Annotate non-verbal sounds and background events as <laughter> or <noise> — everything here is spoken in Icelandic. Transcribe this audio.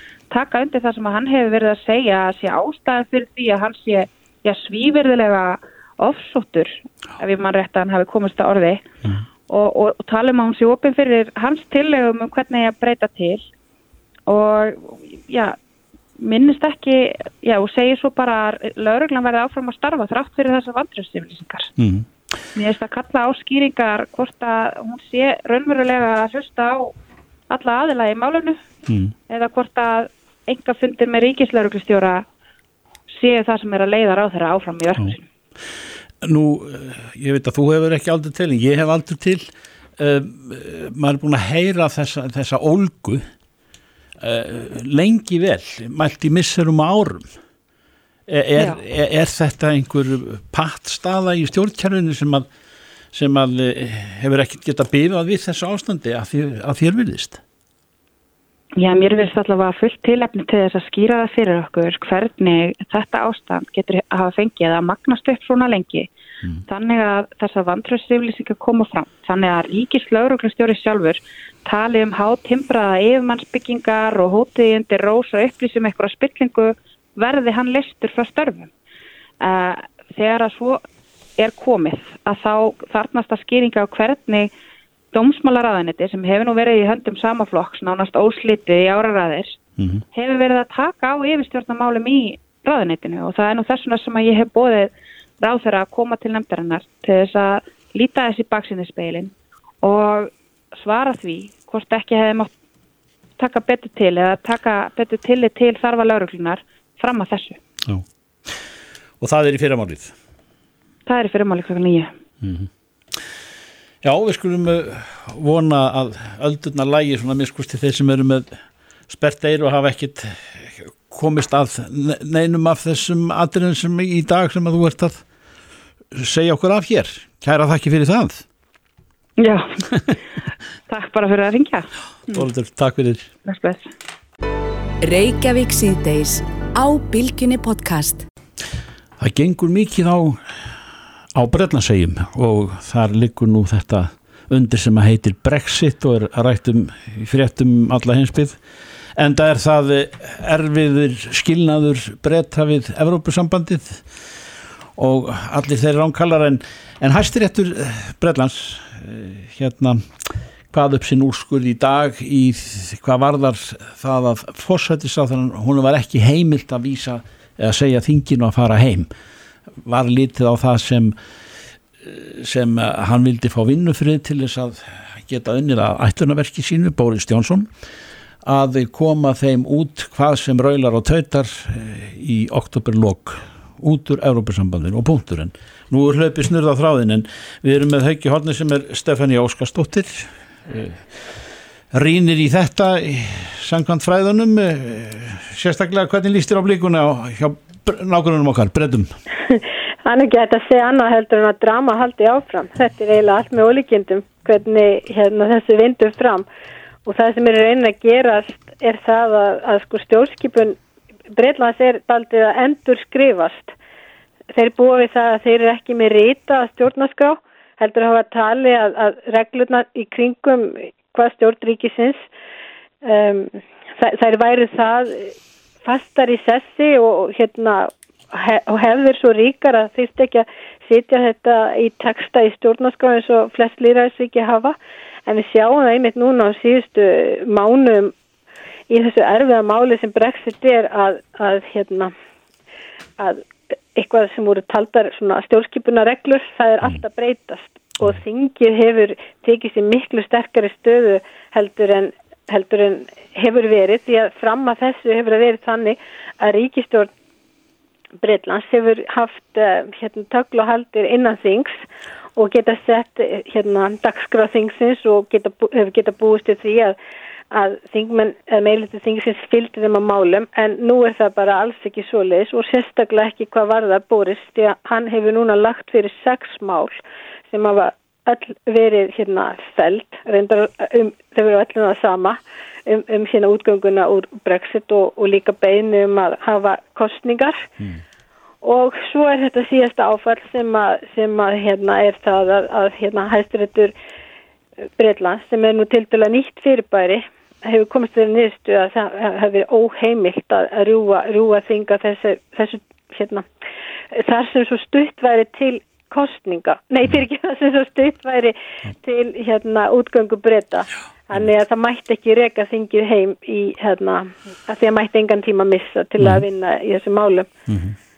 taka undir það sem hann hefur verið að segja að sé ástæði fyrir því að hann sé já, svíverðilega ofsóttur, ef ég mann rétt að hann hafi komist að orði mm. og, og, og tala um að hún sé opinn fyrir hans tillegum um hvernig ég breyta til og já, minnist ekki, já, og segir svo bara að lauruglan verði áfram að starfa þrátt fyrir þessar vandröðstiflýsingar. Mm. Mér finnst að kalla á skýringar hvort að hún sé raunverulega að hlusta á alla aðila í málunum mm. eða hvort að enga fundir með ríkislauruglistjóra séu það sem er að leiða á þeirra áfram í verkefnum. Nú, ég veit að þú hefur ekki aldrei til, ég hef aldrei til, um, maður er búin að heyra þessa, þessa ólgu uh, lengi vel mælt í misserum árum er, er, er þetta einhver pattstaða í stjórnkjærfinu sem að, sem að eh, hefur ekkert geta bifað við þessu ástandi að, þér, þér virðist? Já, mér finnst allavega fullt tilefni til þess að skýra það fyrir okkur hvernig þetta ástand getur að hafa fengið að magnast upp svona lengi mm. þannig að þessa vantröðsiflýsingar koma fram. Þannig að ríkis lauruglustjóri sjálfur tali um hátimbraða yfirmannsbyggingar og hótiði undir rós og upplýsum eitthvað spillingu verði hann listur frá störfum. Uh, þegar að svo er komið að þá þarnast að skýringa á hvernig dómsmálaræðaniti sem hefur nú verið í höndum samaflokks nánast óslitið í áraræðir mm -hmm. hefur verið að taka á yfirstjórnamálum í ræðanitinu og það er nú þessuna sem að ég hef bóðið ráð þeirra að koma til nefndarinnar til þess að líta þessi baksinni speilin og svara því hvort ekki hefði mátt taka betur til eða taka betur til til þarfa lauruglunar fram að þessu. Já. Og það er í fyrramálið? Það er í fyrramálið klokkan nýja. Mm -hmm. Já, við skulum uh, vona að öldurna lægi svona miskusti þeir sem eru með spert eir og hafa ekkit komist að neinum af þessum atriðin sem í dag sem að þú ert að segja okkur af hér. Kæra þakki fyrir það. Já, <laughs> takk bara fyrir að ringja. Þóldur, takk fyrir. Reykjavík síðdeis á Bilginni podcast. Það gengur mikið á, á Breitlandsegjum og þar likur nú þetta undir sem að heitir Brexit og er rættum fréttum alla hinsbyggð. En það er það erfiður skilnaður breyta við Evrópusambandið og allir þeir ránkallar en, en hæstir eftir Breitlands Eh, hérna hvað upp sinn úrskurð í dag í hvað varðar það að fórsættis á þannig hún var ekki heimilt að vísa eða segja þinginu að fara heim var litið á það sem sem hann vildi fá vinnufrið til þess að geta unnið að ætlunarverki sínu, Bóris Jónsson að koma þeim út hvað sem raular og tautar eh, í oktoberlokk út úr Európa-sambandin og punkturinn. Nú er hlaupið snurða þráðin en við erum með Hauki Horni sem er Stefani Óskarsdóttir eh, rínir í þetta sangkvæmt fræðunum eh, sérstaklega hvernig líst þér á blíkuna hjá nákvæmum okkar, breddum? <laughs> Það er ekki hægt að segja annað heldur en að drama haldi áfram. Þetta er eiginlega allt með ólíkjendum hvernig hérna, þessi vindur fram og það sem er raunin að gerast er það að, að sko stjórnskipun Breitlands er daldið að endur skrifast þeir búa við það að þeir eru ekki með rita stjórnarskrá heldur að hafa tali að, að reglurna í kringum hvað stjórnríkisins um, er værið það fastar í sessi og hérna og hefur svo ríkar að þeirst ekki að sitja þetta í texta í stjórnarskrá eins og flest líraðs ekki hafa. En við sjáum það einmitt núna á síðustu mánum í þessu erfiða máli sem Brexit er að, að hérna að eitthvað sem voru taldar stjórnskipuna reglur, það er alltaf breytast og þingið hefur tekið sér miklu sterkari stöðu heldur en, heldur en hefur verið því að fram að þessu hefur verið þannig að ríkistjórn Breitlands hefur haft uh, hérna, töklu og haldir innan þings og geta sett hérna, dagskráð þingsins og geta, hefur geta búist til því að að þingmenn, eða meilinu þingsins fylgdi þeim á málum en nú er það bara alls ekki svo leiðis og sérstaklega ekki hvað var það Boris því að hann hefur núna lagt fyrir sex mál sem hafa öll verið hérna feld reyndar um, þau verið öllum það sama um, um hérna útgönguna úr Brexit og, og líka beinu um að hafa kostningar mm. og svo er þetta síðasta áfall sem að, sem að hérna er það að, að hérna hæstirettur Breitland sem er nú til dala nýtt fyrirbæri hefur komist þeirri niðurstu að það hefur óheimilt að rúa, rúa þinga þessu, þessu hérna, þar sem svo stutt væri til kostninga, nei fyrir ekki það sem svo stutt væri til hérna útgöngu breyta, þannig að það mætti ekki reyka þingið heim í hérna, að því að mætti engan tíma missa til að mhm. vinna í þessu málum. Mm -hmm.